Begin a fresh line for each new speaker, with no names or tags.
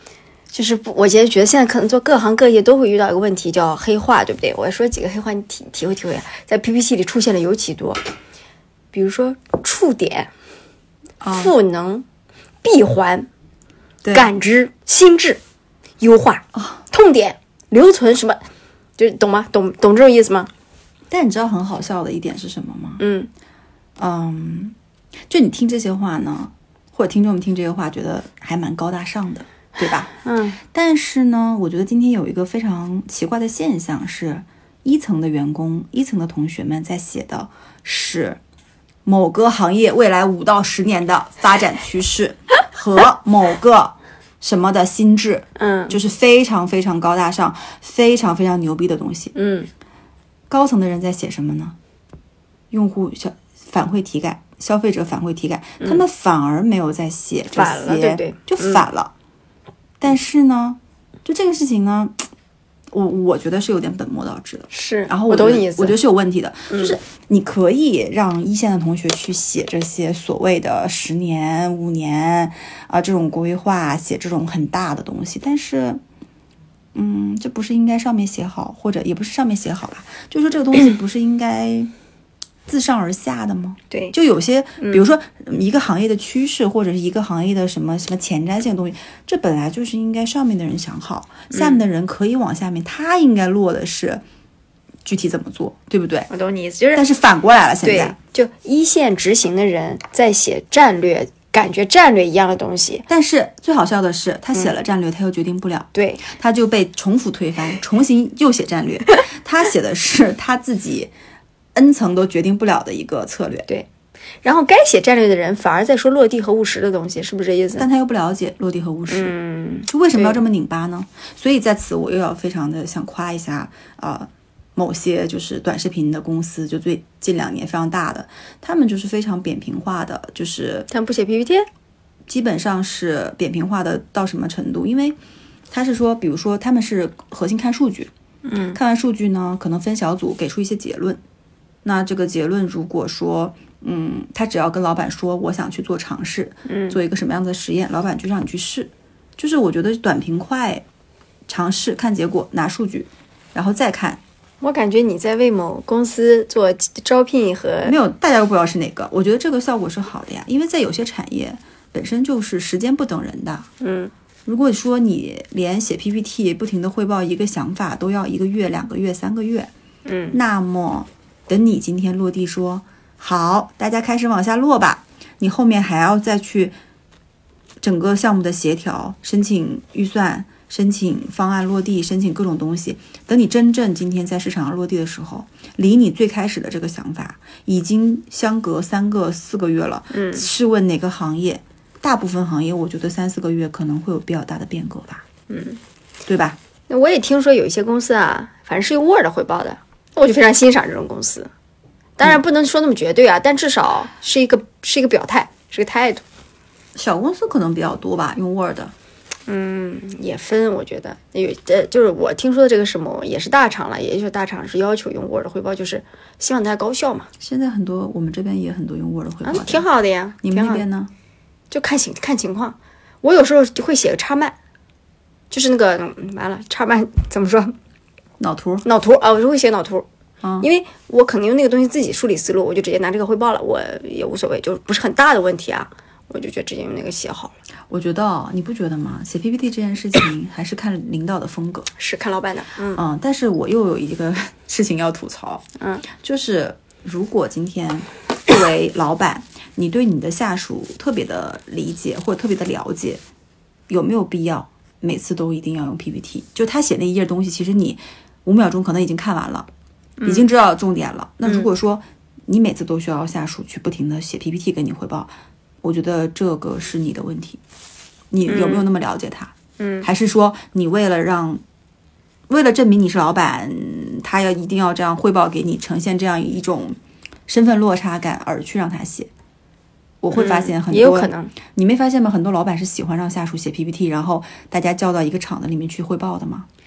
就是不，我觉得觉得现在可能做各行各业都会遇到一个问题，叫黑化，对不对？我要说几个黑化，你体体会体会啊，在 PPT 里出现的尤其多，比如说触点、赋能、闭环、
对
感知、心智、优化、痛点、留存什么，就是懂吗？懂懂这种意思吗？
但你知道很好笑的一点是什么吗？
嗯
嗯，就你听这些话呢，或者听众们听这些话，觉得还蛮高大上的，对吧？
嗯
但是呢，我觉得今天有一个非常奇怪的现象是，一层的员工、一层的同学们在写的是某个行业未来五到十年的发展趋势 和某个什么的心智，
嗯
就是非常非常高大上、非常非常牛逼的东西。
嗯
高层的人在写什么呢？用户消反馈体感、消费者反馈体感，他们反而没有在写这
嗯反了
些，
对对
就反了。但是呢，就这个事情呢，我我觉得是有点本末倒置的。
是，
然后
我懂你意思，
我觉得是有问题的，就是你可以让一线的同学去写这些所谓的十年、五年啊、这种规划，写这种很大的东西，但是。嗯，这不是应该上面写好，或者也不是上面写好吧？就说这个东西不是应该自上而下的吗？
对，
就有些，比如说嗯一个行业的趋势，或者是一个行业的什么什么前瞻性的东西，这本来就是应该上面的人想好，下面的人可以往下面，他应该落的是具体怎么做，对不对？
我懂你意思，就是
但是反过来了，现在，，
就一线执行的人在写战略，感觉战略一样的东西，
但是最好笑的是，他写了战略，他又决定不了，
对，
他就被重复推翻，重新又写战略。他写的是他自己 N 层都决定不了的一个策略，对
然后该写战略的人反而在说落地和务实的东西，是不是这意思？
但他又不了解落地和务实。
嗯，
就为什么要这么拧巴呢？所以在此我又要非常的想夸一下啊、呃某些就是短视频的公司，就最近两年非常大的，他们就是非常扁平化的，就是
他们不写 PPT，
基本上是扁平化的到什么程度？因为他是说，比如说他们是核心看数据，
嗯，
看完数据呢，可能分小组给出一些结论。那这个结论如果说，嗯，他只要跟老板说我想去做尝试，
嗯
做一个什么样的实验，老板就让你去试。就是我觉得短平快，尝试看结果，拿数据，然后再看。
我感觉你在为某公司做招聘和
没有，大家都不知道是哪个。我觉得这个效果是好的呀，因为在有些产业本身就是时间不等人的。
嗯
如果说你连写 PPT 不停的汇报一个想法都要一个月、两个月、三个月，
嗯
那么等你今天落地说好，大家开始往下落吧，你后面还要再去整个项目的协调、申请预算、申请方案落地、申请各种东西。等你真正今天在市场上落地的时候，离你最开始的这个想法已经相隔三个、四个月了。
嗯
试问哪个行业？大部分行业，我觉得三四个月可能会有比较大的变革吧。
嗯，
对吧？
那我也听说有一些公司啊，反正是用 Word 汇报的，我就非常欣赏这种公司。当然不能说那么绝对啊，但至少是一个是一个表态，是个态度。
小公司可能比较多吧，用 Word。
嗯，也分，我觉得有呃，就是我听说的这个什么也是大厂了，也就是大厂是要求用 Word 汇报，就是希望大家高效嘛，
现在很多我们这边也很多用 Word 汇报，，
啊挺好的呀。
你们那边呢？
就看情看情况，我有时候就会写个插漫，就是那个嗯完了插漫怎么说
脑图
脑图啊，我就会写脑图，
嗯
因为我肯定用那个东西自己梳理思路，我就直接拿这个汇报了，我也无所谓，就不是很大的问题啊，我就觉得直接用那个写好了，
我觉得哦你不觉得吗？写 PPT 这件事情还是看领导的风格。
是看老板的，嗯。
嗯，但是我又有一个事情要吐槽，
嗯，
就是如果今天作为老板，你对你的下属特别的理解或者特别的了解，有没有必要每次都一定要用 PPT？就他写那一页东西，其实你五秒钟可能已经看完了，已经知道重点了。那如果说你每次都需要下属去不停的写 PPT 给你汇报，我觉得这个是你的问题，你有没有那么了解他？
嗯
还是说你为了让，为了证明你是老板，他要一定要这样汇报给你，呈现这样一种身份落差感而去让他写。我会发现很多，
也有可能，
你没发现吗？很多老板是喜欢让下属写 PPT，然后大家叫到一个厂子里面去汇报的吗？